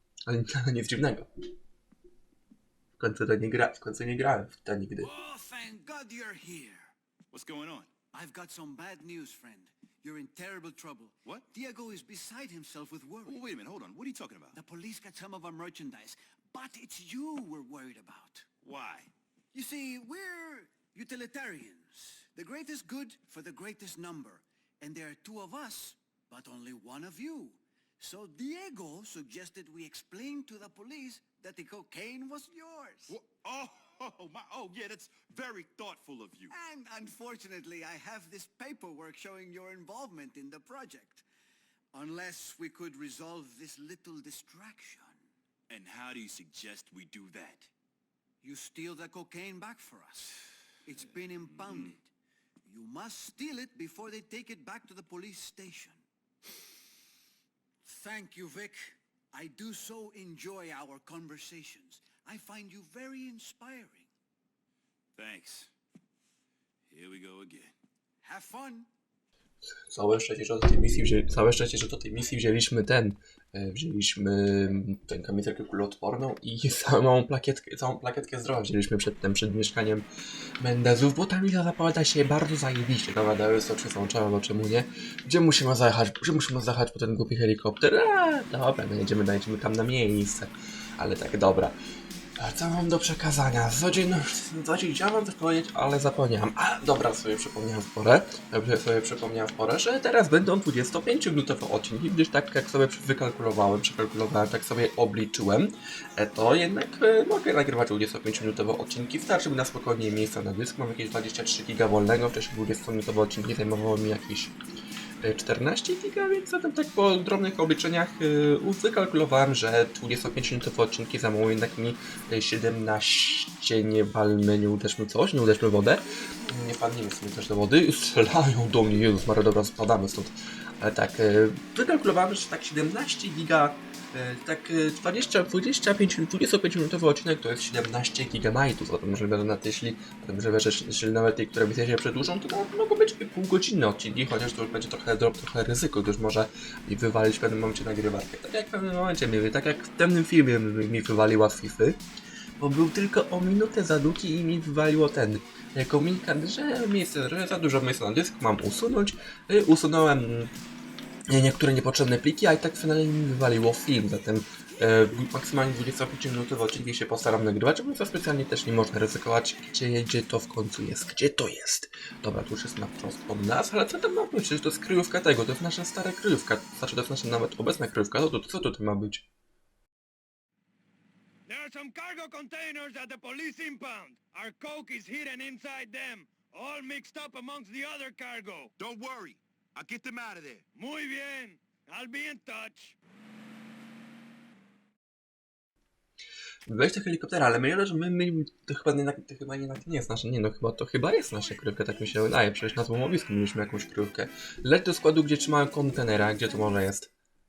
Ale ale nic dziwnego. W końcu to nie gra, w końcu nie grałem w to nigdy. Oh, thank God you're here. What's going on? I've got some bad news, friend. You're in terrible trouble. What? Diego is beside himself with worry. Oh, wait a minute, hold on. What are you talking about? The police got some of our merchandise, but it's you we're worried about. Why? You see, we're utilitarians. The greatest good for the greatest number. And there are two of us, but only one of you. So Diego suggested we explain to the police that the cocaine was yours. Wha- Oh, oh, my, oh, yeah, that's very thoughtful of you. And unfortunately, I have this paperwork showing your involvement in the project. Unless we could resolve this little distraction. And how do you suggest we do that? You steal the cocaine back for us. It's been mm-hmm. impounded. You must steal it before they take it back to the police station. Thank you, Vic. I do so enjoy our conversations. I find you very inspiring. Thanks. Here we go again. Have fun. Całe szczęście, że do tej misji, wzię... Całe szczęście, że do tej misji wzięliśmy ten. e, Wzięliśmy tę kamizelkę kuloodporną i samą plakietkę, całą plakietkę zdrowia wzięliśmy przed tym, przed mieszkaniem Mendezów, bo ta misja zapowiada się bardzo zajebiście. Dobra, jest to przesączone, no czemu nie? Gdzie musimy zajechać? Gdzie musimy zajechać po ten głupi helikopter? Eee, dobra, no jedziemy, dajemy tam na miejsce. Ale tak, dobra. Co mam do przekazania? Codzienność, coś chciałem coś powiedzieć, ale zapomniałem. A, dobra, sobie przypomniałem w porę. Dobrze sobie przypomniałem w porę, że teraz będą 25-minutowe odcinki, gdyż tak jak sobie wykalkulowałem, przekalkulowałem, tak sobie obliczyłem, e, to jednak e, mogę nagrywać 25-minutowe odcinki. Starczy mi na spokojnie miejsca na dysk. Mam jakieś 23 giga wolnego, wcześniej 20-minutowe odcinki zajmowały mi jakieś 14 giga, więc zatem tak po drobnych obliczeniach yy, wykalkulowałem, że 25-minutowe odcinki zajmują jednak mi e, 17, nie walmy, nie uderzmy coś, nie uderzmy wodę, nie padniemy sobie też do wody, strzelają do mnie, Jezus Maria, dobra, spadamy stąd, ale tak, e, wykalkulowałem, że tak 17 giga, e, tak e, 20, 25, 25 minutowy odcinek to jest 17 gigabajtów, zatem jeżeli będą na jeśli, że jeśli nawet te, które misje się przedłużą, to nawet mogą być półgodzinne odcinki, chociaż to już będzie trochę, trochę ryzyko, gdyż może mi wywalić w pewnym momencie nagrywarkę. Tak jak w pewnym momencie mi, tak jak w pewnym filmie mi wywaliła FIFA, bo był tylko o minutę za długi i mi wywaliło ten komunikat, że miejsce, że za dużo miejsca na dysk mam usunąć. Y, Usunąłem y, niektóre niepotrzebne pliki, a i tak finalnie mi wywaliło film, zatem e, maksymalnie 25-minutowe odcinki się postaram nagrywać, bo za specjalnie też nie można ryzykować, gdzie, gdzie to w końcu jest, gdzie to jest. Dobra, tu już jest na wprost od nas, ale co tam ma być? Przecież to jest kryjówka tego, to jest nasza stara kryjówka, znaczy to jest nasza nawet obecna kryjówka, to, to, co tutaj ma być? There are some cargo containers that the police impound. Our coke is hidden inside them, all mixed up amongst the other cargo. Don't worry. I'll get them out of there. Muy bien. I'll be in touch. Weź do helikoptera, ale myślę, że my, my to chyba nie, to chyba nie, nie jest nasze, nie no, chyba to chyba jest nasza kryjówka, tak mi się wydaje, przecież na złomowisku mieliśmy jakąś kryjówkę. Leć do składu, gdzie trzymają kontenera, gdzie to może jest?